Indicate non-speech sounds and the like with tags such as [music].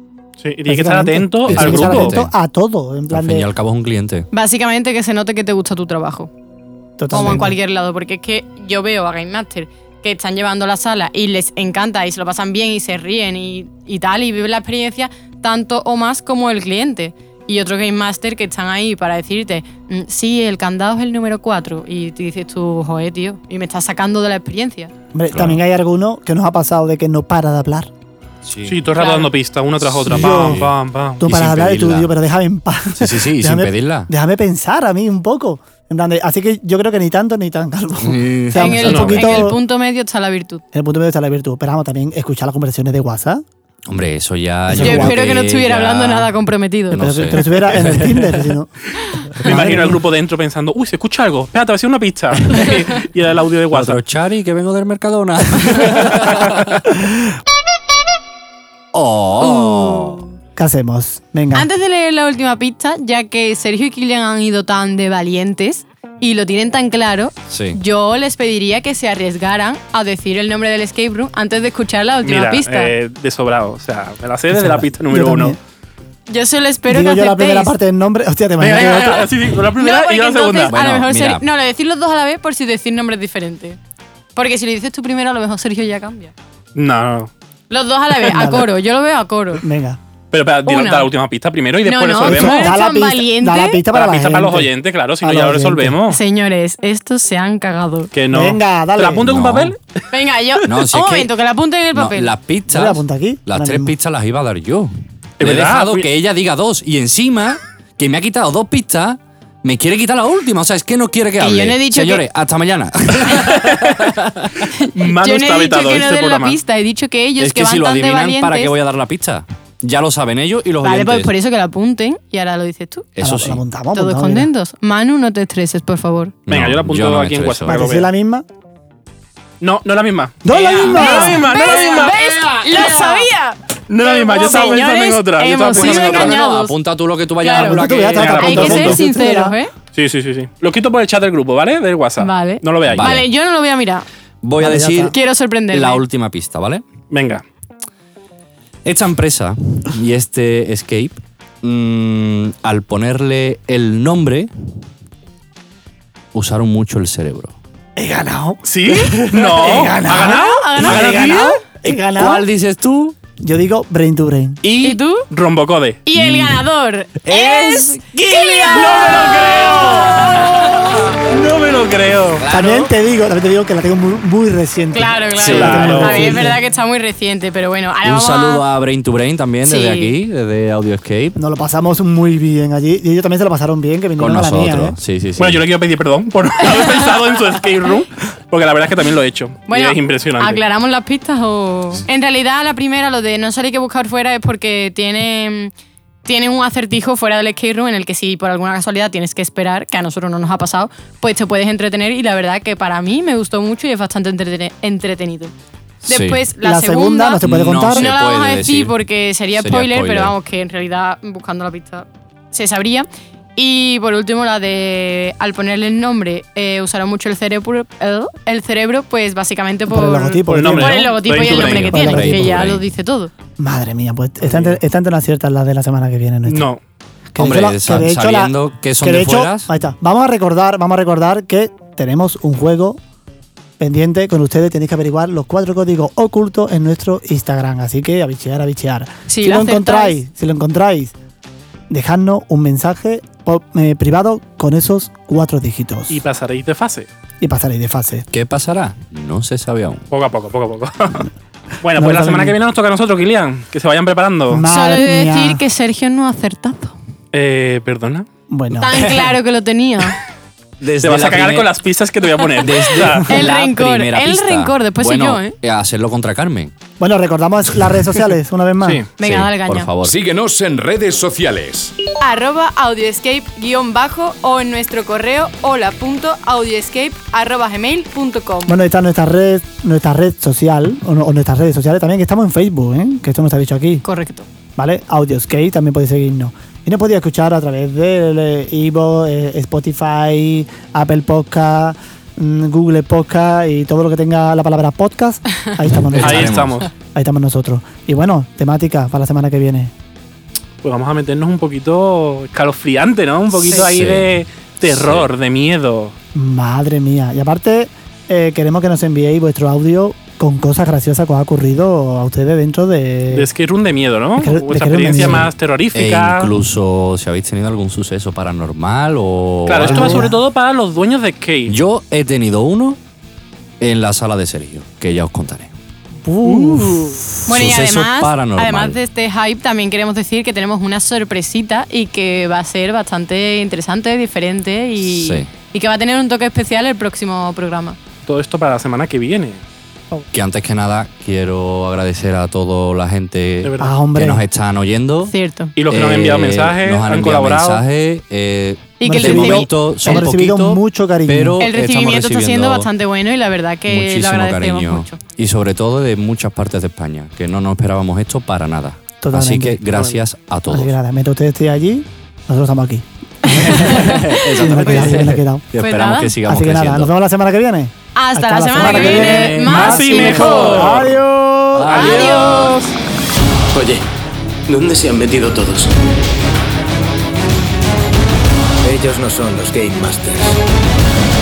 Sí, y tienes que estar básicamente. atento Tienes al Tiene que estar grupo. atento atento. a todo, en Al plan fin y de... al cabo es un cliente. Básicamente que se note que te gusta tu trabajo, como en Totalmente. cualquier lado, porque es que yo veo a Game Master que están llevando la sala y les encanta y se lo pasan bien y se ríen y, y tal y viven la experiencia tanto o más como el cliente. Y otro Game Master que están ahí para decirte, "Mm, sí, el candado es el número 4 y te dices tú, joder, tío, y me estás sacando de la experiencia. Hombre, Claro. También hay algunos que nos ha pasado de que no para de hablar. Sí, todo el rato Claro. dando pistas, una tras otra. Sí. Pam, pam, pam. Tú Y para sin hablar y tú, pedirla. digo, pero déjame en paz. Sí, sí, sí, y sin Déjame- pedirla. Déjame pensar a mí un poco. En plan de- así que yo creo que ni tanto ni tan calvo. Sí. O sea, en, un el, poquito- en el punto medio está la virtud. en el punto medio está la virtud. Pero vamos, también escuchar las conversaciones de WhatsApp. Hombre, eso ya. Eso Yo es guapo. espero que no ya- estuviera hablando nada comprometido. No pero sé. que, que lo estuviera en el Tinder. si no. Me imagino el grupo dentro pensando, uy, se escucha algo, espérate, va a ser una pista. [laughs] y era el audio de Cuatro WhatsApp. Chari, que vengo del [laughs] Mercadona. [laughs] Uh. oh. ¿Qué hacemos? Venga. Antes de leer la última pista, ya que Sergio y Kilian han ido tan de valientes y lo tienen tan claro, Sí. yo les pediría que se arriesgaran a decir el nombre del escape room antes de escuchar la última Mira, pista. eh, de sobrado. O sea, me la sé desde Sobrado. la pista Yo número uno. también. yo solo espero Digo que yo la aceptéis. primera parte del nombre. Hostia, te Venga, imaginas que venga, otro- venga, sí, sí, la No, primera porque y yo la entonces, segunda. a Bueno, lo mejor mira. Sergio- No, lo decir los dos a la vez por si decir nombres diferentes. Porque si lo dices tú primero, a lo mejor Sergio ya cambia. No, no, no. Los dos a la vez, a Vale. coro. Yo lo veo a coro. Venga. Pero espera, di- Una. da la última pista primero y No, después no, resolvemos. no. eres Da la, tan pista, valiente. da la pista para la, pista para los gente. oyentes, claro, si A no los ya lo oyentes. resolvemos. Señores, estos se han cagado. Que no. Venga, dale. ¿Te la apunto en No. un papel? Venga, yo. No, si un es que- momento, que la apunten en el No, papel. las pistas. Yo la apunto aquí, Las ahora tres mismo. pistas las iba a dar yo. Es Le he verdad, dejado fui- que ella diga dos. Y encima, que me ha quitado dos pistas, me quiere quitar la última. O sea, es que no quiere que Que hable. yo no he dicho Señores, hasta [laughs] mañana. Manu yo no está he dicho vetado que de no este den la programa. pista, he dicho que [laughs] ellos es que, que van si lo tan de adivinan, valientes. ¿para qué voy a dar la pista? Ya lo saben ellos y los vale, oyentes. pues por eso que la apunten y ahora lo dices tú. Ahora Eso sí. La apuntamos, Todos apuntamos, mira. contentos. Manu, no te estreses, por favor. Venga, yo la apunto me aquí en estreso. WhatsApp. Vale, si es la misma. No, no es la misma. ¡No, la misma! No es la misma, no es la misma. ¿Ves? ¡Lo sabía! No es la misma, yo estaba pensando en Señores, otra. Yo estaba hemos pensando en sido No, no, otra. no, engañados. apunta tú Pues lo que tú vayas Claro. a hablar. Tú ya te que- vas a Venga, apuntar. Hay apunta, que punto, ser punto. sinceros, ¿eh? Sí, sí, sí, sí. Lo quito por el chat del grupo, ¿vale? Del WhatsApp. Vale. No lo veáis. Vale. Vale, yo no lo voy a mirar. Voy a Vale, ya decir está. Quiero sorprenderme. la última pista, ¿vale? Venga. Esta empresa y este escape, mm, al ponerle el nombre, usaron mucho el cerebro. He ganado. ¿Sí? [laughs] No. He ¿Ha ganado. ganado? ¿Ha ¿Ha He ganado. ganado? He ganado. ¿Cuál dices tú? Yo digo brain to brain. Y, ¿Y tú? Rombocode. Y el Mm. ganador es. No me lo creo. También te digo, también te digo que la tengo muy, muy reciente. Claro, claro. Sí, claro. A ver, es verdad que está muy reciente, pero bueno. Ahora un vamos saludo a Brain to Brain también Ah, Sí. desde aquí, desde Audioscape, Nos lo pasamos muy bien allí. Y ellos también se lo pasaron bien, que con vinieron a la nosotros. mía. ¿eh? Sí, sí, sí. Bueno, yo le quiero pedir perdón por [laughs] no haber pensado en su escape room, porque la verdad es que también lo he hecho. Bueno, y es impresionante. ¿Aclaramos las pistas o.? En realidad, la primera, lo de no salir que buscar fuera, es porque tiene. Tienen un acertijo fuera del escape room en el que si por alguna casualidad tienes que esperar, que a nosotros no nos ha pasado, pues te puedes entretener y la verdad que para mí me gustó mucho y es bastante entretene- entretenido. Sí. Después, la, La, segunda, no se puede No contar. se no la vamos a puede decir, decir. porque Sería sería, spoiler, spoiler. pero vamos, que en realidad buscando la pista se sabría. Y por último, la de al ponerle el nombre, eh, usaron mucho el cerebro, el, el cerebro, pues básicamente por, Por el logotipo. por el que nombre, por tiene, el ¿no? logotipo y el nombre que Por el tiene, logotipo. que ya lo dice todo. ¿no? Madre mía, pues esta entre, esta entre no aciertas las de la semana que viene. nuestra. No. Que de Hombre, hecho la- sa- de hecho la- sabiendo que son de de, hecho, fueras. ahí está. Vamos a recordar, vamos a recordar que tenemos un juego pendiente con ustedes. Tenéis que averiguar los cuatro códigos ocultos en nuestro Instagram. Así que a bichear, a bichear. Si lo lo encontráis, aceptáis. si lo encontráis, dejadnos un mensaje o- eh, privado con esos cuatro dígitos. Y Y, pasaréis de fase. pasaréis de fase. ¿Qué pasará? No se sabe aún. Poco a poco, poco a poco. [laughs] bueno, No lo pues la semana sabemos. que viene nos toca a nosotros, Kilian. Que se vayan preparando. Ma- Madre Solo he de mía. decir que Sergio no ha acertado. Eh, perdona. Bueno, Tan [laughs] claro que lo tenía. Desde Te vas la a cagar primer- con las pistas que te voy a [laughs] poner. desde [laughs] El la rencor, primera el pista. rencor, después soy bueno, eh, yo, Hacerlo contra Carmen. bueno, recordamos las redes sociales una vez más. Sí. Venga, Sí, dale caña. Por favor. Síguenos en redes sociales. arroba audioescape-bajo o en nuestro correo hola.audioescape.gmail.com Bueno, está nuestra red, nuestra red social, o, no- o nuestras redes sociales también, que estamos en Facebook, ¿eh? que esto no está dicho aquí. Correcto. ¿vale? Audioskate también podéis seguirnos. Y nos podéis escuchar a través de Ivo, eh, Spotify, Apple Podcast, mm, Google Podcast y todo lo que tenga la palabra podcast. Ahí estamos Ahí nosotros. estamos. Ahí estamos nosotros. Y bueno, temática para la semana que viene. Pues vamos a meternos un poquito escalofriante, ¿no? Un poquito Sí. ahí de terror, de miedo. Madre mía. Y aparte, eh, queremos que nos enviéis vuestro audio con cosas graciosas que os ha ocurrido a ustedes dentro de... De escape room de miedo, ¿no? De escape- de Vuestra escape room de experiencia miedo. más E terrorífica. incluso si habéis tenido algún suceso paranormal o. Claro, esto algo. va sobre todo para los dueños de skate. Yo he tenido uno en la sala de Sergio, que ya os contaré. Uf. Bueno, y Suceso además, paranormal. además de este hype, también queremos decir que tenemos una sorpresita y que va a ser bastante interesante, diferente y, Sí. y que va a tener un toque especial el próximo programa. Todo esto para la semana que viene. Que antes que nada quiero agradecer a toda la De gente verdad. Ah, hombre. que nos están oyendo. Cierto. Y los que nos han Eh, enviado mensajes, nos han, han, enviado colaborado. mensajes. eh, Y que de el recibi- momento son hemos recibido poquitos, mucho cariño. Pero El estamos recibimiento está siendo recibiendo bastante bueno y la verdad que lo muchísimo agradecemos cariño. mucho. Y sobre todo de muchas partes de España, que no nos esperábamos esto para nada. Totalmente. Así que gracias a todos. Así que nada, mientras ustedes estén allí, nosotros estamos aquí. Bien [laughs] Exactamente. quedado, bien quedado. Y Pues esperamos nada. que sigamos Así que nada, nos creciendo. vemos la semana que viene. Hasta, la, semana, que viene, más y mejor. Adiós. Adiós. Oye, ¿dónde se han metido todos? Ellos no son los Game Masters.